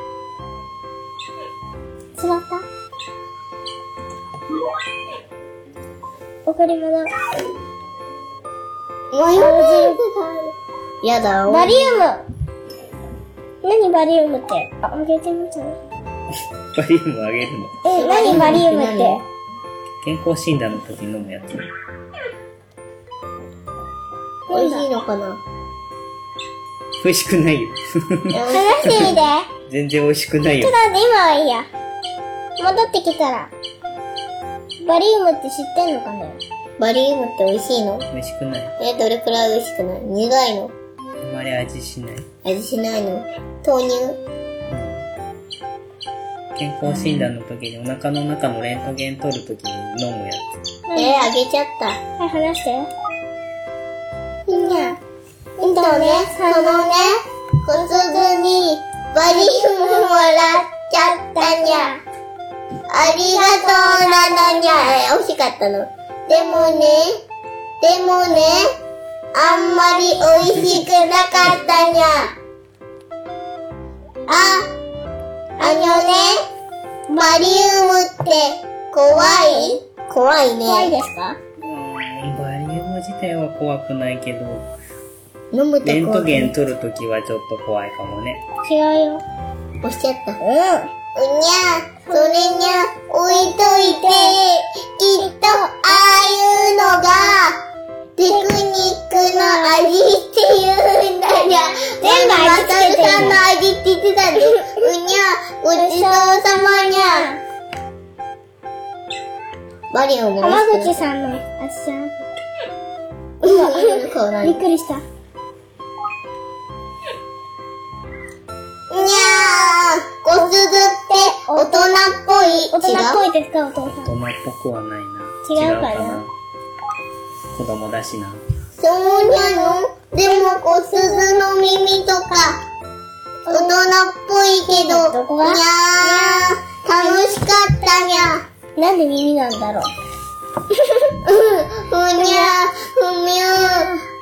り物。マヨネーズがある。やだ、バリウム何バリウムって？あ、あげてみたら。バリウムあげるの？え、何バリウムって？健康診断の時に飲むやつ。美味しいのかな？美味しくないよ。話してみて。全然美味しくないよちょっ。と待って、今はいいや。戻ってきたら。バリウムって知ってんのかね？バリウムって美味しいの？美味しくない。え、どれくらい美味しくない？苦いの？あまり味しない。味しないの？豆乳？健康診断の時にお腹の中のレントゲン取る時に飲むやつ。えー、あげちゃった。はい、話して。みんな、うんとね、そのね、小粒にバリウムもらっちゃったにゃ。ありがとうなのにゃ。え惜しかったの？でもね、でもね、あんまり美味しくなかったにゃ。あ、あのね、バリウムって怖い？怖いね。怖いですか？うーん、バリウム自体は怖くないけど、飲むとレント。ゲン取る時はちょっと怖いかもね。違うよ。押しちゃった。うん。うにゃ、それにゃ、置いといて、きっと、ああいうのが、テクニックの味って言うんだにゃ。全部マサルさんの味って言ってたね。うにゃ、ごちそうさまにゃ。バリオも浜口さんの味じゃん。びんっくりした。にゃー、ごすずって大人っぽい。大人っぽいですか、お父さん。大人っぽくはないな。違うかな？な。子供だしな。そうにゃのでも、こすずの耳とか、大人っぽいけど、どにゃー、楽しかったにゃ。なんで耳なんだろう。ふにゃ、ふみゅー。